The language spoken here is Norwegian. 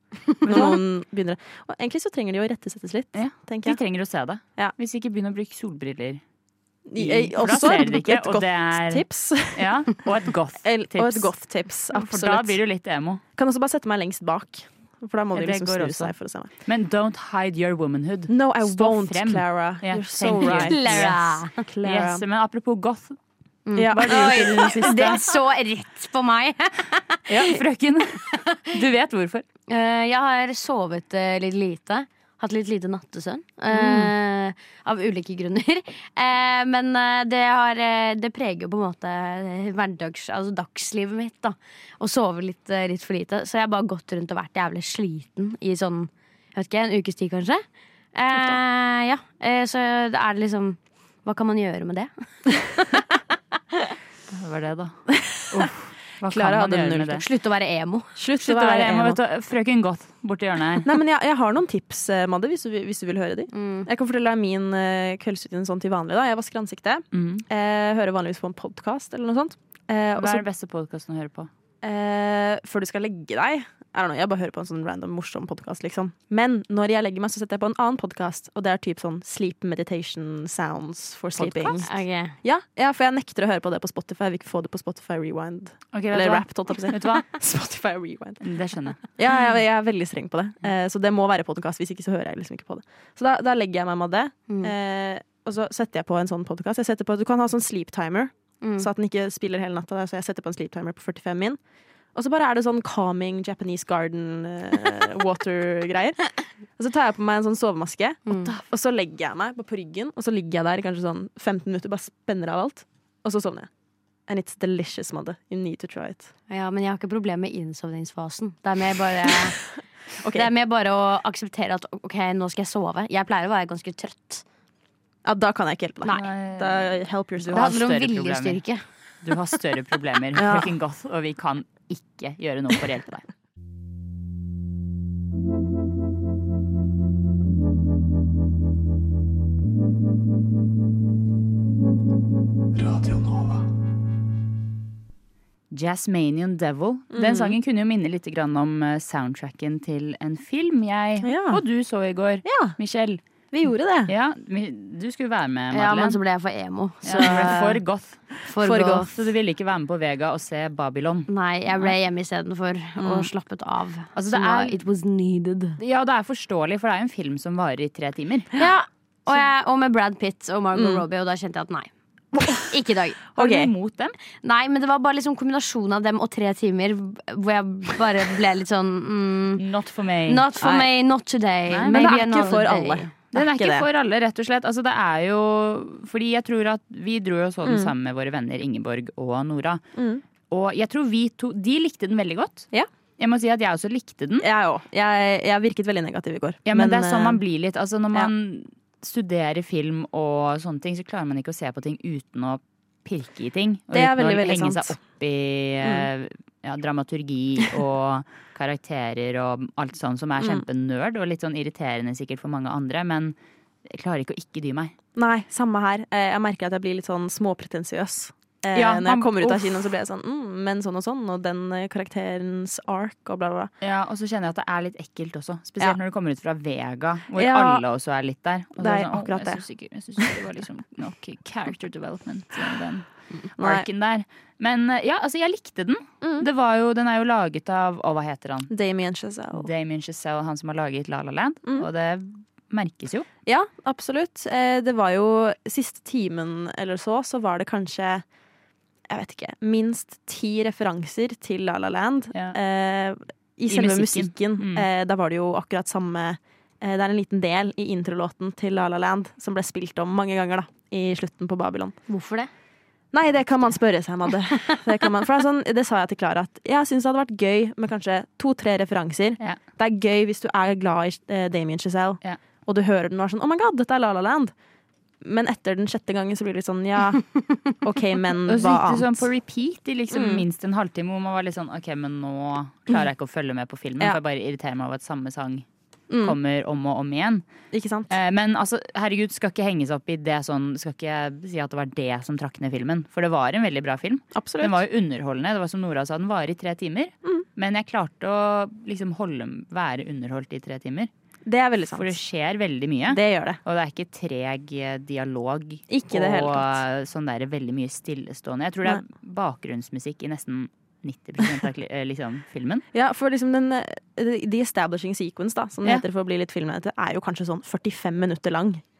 Når noen begynner Og egentlig så trenger de jo å rettesettes litt, Ja, tenker Vi jeg. trenger å se det. Ja. Hvis ikke begynn å bruke solbriller. Eh, For da Også ser et, de det ikke, et og godt det er- tips. Ja, Og et El- goth-tips. Og et godt tips, For da absolutt. blir du litt emo. Kan også bare sette meg lengst bak. For da må Ja, de det liksom går snu også. seg for å se meg. Men don't hide your womanhood. No, I Stå won't, frem. Clara. Ja, You're so thank you. right. Clara. Clara. Yes, Mm. men apropos goth. Ja. Hva driver du til den siste? Det er så rett på meg. Ja, frøken. Du vet hvorfor. Eh, jeg har sovet eh, litt lite. Hatt litt lite nattesøvn. eh, Av ulike grunner. Eh, men eh, det, har, eh, det preger jo på en måte eh, hverdags, altså dagslivet mitt. da Å sove litt, eh, litt for lite. Så jeg har bare gått rundt og vært jævlig sliten i sånn jeg vet ikke, en ukes tid, kanskje. Eh, ja, eh, Så er det liksom Hva kan man gjøre med det? Det var det, da. Hva kan Klara man hadde gjøre null med det? Slutt å være emo. Slutt, Slutt å være emo, vet du. Frøken Godt borti hjørnet her. Nei, men jeg, jeg har noen tips, eh, Madde, hvis, du vil- hvis du vil høre de. Mm. Jeg kan fortelle deg min eh, kveldsrutin sånn til vanlig. da Jeg vasker ansiktet. Mm. Eh, hører vanligvis på en podkast eller noe sånt. Eh, og Hva så er den beste podkasten å høre på? eh, før du skal legge deg I don't know, Jeg bare hører på en sånn random morsom podkast, liksom. Men når jeg legger meg, så setter jeg på en annen podkast, og det er typ sånn Sleep Meditation Sounds for Sleeping. Ok. Ja, ja, for jeg nekter å høre på det på Spotify. Jeg vil ikke få det på Spotify Rewind. Ok, vet, Eller du hva? Wrapped, holdt jeg på å si. vet du hva? Spotify Rewind. Det skjønner jeg. Ja, jeg, jeg er veldig streng på det. Eh, så det må være podkast. Hvis ikke så hører jeg liksom ikke på det. Så da, da legger jeg meg med det. Eh, og så setter jeg på en sånn podkast. Du kan ha sånn sleep timer, så at den ikke spiller hele natta. Så jeg setter på en sleep timer på 45 min. Og så bare er det sånn calming Japanese garden eh, water-greier. Og så tar jeg på meg en sånn sovemaske, og, da, og så legger jeg meg på på ryggen. Og så ligger jeg der i kanskje sånn 15 minutter, bare spenner av alt. Og så sovner jeg. And it's delicious, Madde. You need to try it. Ja, men jeg har ikke problem med innsovningsfasen. Det er mer bare, Ok. det er mer bare å akseptere at ok, nå skal jeg sove. Jeg pleier å være ganske trøtt. Ja, da kan jeg ikke hjelpe deg. Da, help Du yourself. Det har handler om større problemer. viljestyrke. Du har større problemer, Ja. frøken Goth, og vi kan ikke gjøre noe for å hjelpe deg. Jasmanian Devil. Den sangen kunne jo minne litt grann om eh, soundtracken til en film jeg Ja. og du så i går. Ja. Michelle, Vi gjorde det. ja, mi- du skulle være med, Ja, men så Madeleine. ble jeg for emo. Så Ja, du ble for goth. for for gå- goth. Så du ville ikke være med på Vega og se Babylon? Nei, jeg ble hjemme istedenfor og slappet av. Altså, det Som var er- It was needed. Ja, det er forståelig, for det er jo en film som varer i tre timer. Ja, og, jeg, og med Brad Pitt og Margot Robbie, og da kjente jeg at nei. Ikke i dag. Har Ok. du noe imot dem? Nei, men det var bare liksom kombinasjonen av dem og tre timer hvor jeg bare ble litt sånn mm, Not for me. Not for me, not today. Nei, Men det Maybe er ikke another for day. alle. Ah, Den er ikke ikke det. for alle, rett og slett. Altså, det er jo Fordi jeg tror at vi dro jo og så den Mm. sammen med våre venner Ingeborg og Nora. Og jeg tror vi to De likte den veldig godt. Ja. Jeg må si at jeg også likte den. Jeg òg. Jeg, jeg virket veldig negativ i går. Ja, men, det eh, er sånn man blir litt. Altså, når man studerer film og sånne ting, så klarer man ikke å se på ting uten å pirke i ting. Og Det er uten veldig, å veldig henge sant. Mm. seg opp i eh, ja, dramaturgi og karakterer og alt sånt som Mm. er kjempenerd og litt sånn irriterende sikkert for mange andre, men jeg klarer ikke å ikke dy meg. Nei, samme her. Eh, Jeg merker at jeg blir litt sånn småpretensiøs. Eh, Ja, Når man- jeg kommer ut av uff. kinoen, så blir jeg sånn mm, Men sånn og sånn, og den eh, karakterens ark og bla, bla, bla. Ja, Og så kjenner jeg at det er litt ekkelt også. Ja. Spesielt når du kommer ut fra Vega, hvor Ja. alle også er litt der. Og så Det er sånn, «Å, akkurat det.» Jeg syns ikke, jeg synes ikke det var liksom nok character development i den Nei. Mm. arken der. Men eh, ja, altså, jeg likte den. Det var jo, den er jo laget av Å, hva heter han? Damien Chazelle. Damien Chazelle, han som har laget La La Land. Mm. Og det merkes jo. Ja, absolutt. Eh, Det var jo siste timen eller så, så var det kanskje jeg vet ikke, minst ti referanser til La La Land Ja. eh, i selve musikken. musikken. Mm. Eh, da var det jo akkurat samme eh, Det er en liten del i introlåten til La La Land som ble spilt om mange ganger da, i slutten på Babylon. Hvorfor det? Nei, det kan man spørre seg, Madde. Det, kan man, for det, er sånn, det sa jeg til Klara, at jeg syns det hadde vært gøy med kanskje to-tre referanser. Ja. Det er gøy hvis du er glad i eh, Damien Chazelle, Ja. og du hører den og er sånn 'Oh my god, dette er La La Land'. Men etter den sjette gangen så blir det litt sånn ja, OK, men Og så hva gikk det sånn annet? Mm. på repeat i liksom minst en halvtime, hvor man var litt sånn OK, men nå klarer jeg ikke å følge med på filmen, Ja. for jeg bare irriterer meg over at samme sang Mm. kommer om og om igjen. Ikke sant? Eh, Men altså, herregud, skal ikke henges opp i det sånn Skal ikke si at det var det som trakk ned filmen. For det var en veldig bra film. Den Absolutt. Mm. var jo underholdende. Det var som Nora sa, den varer i tre timer. Men jeg klarte å liksom holde, være underholdt i tre timer. Det er veldig For det sant. skjer veldig mye. Det gjør det. Og det er ikke treg eh, dialog. Ikke det hele og tatt. eh, sånn der veldig mye stillestående. Jeg tror det er bakgrunnsmusikk i nesten 90 av kli- eh, liksom, filmen. Ja, for liksom den eh, The establishing sequence, da, som det Ja. heter for å bli litt filmete, er jo kanskje sånn 45 minutter lang.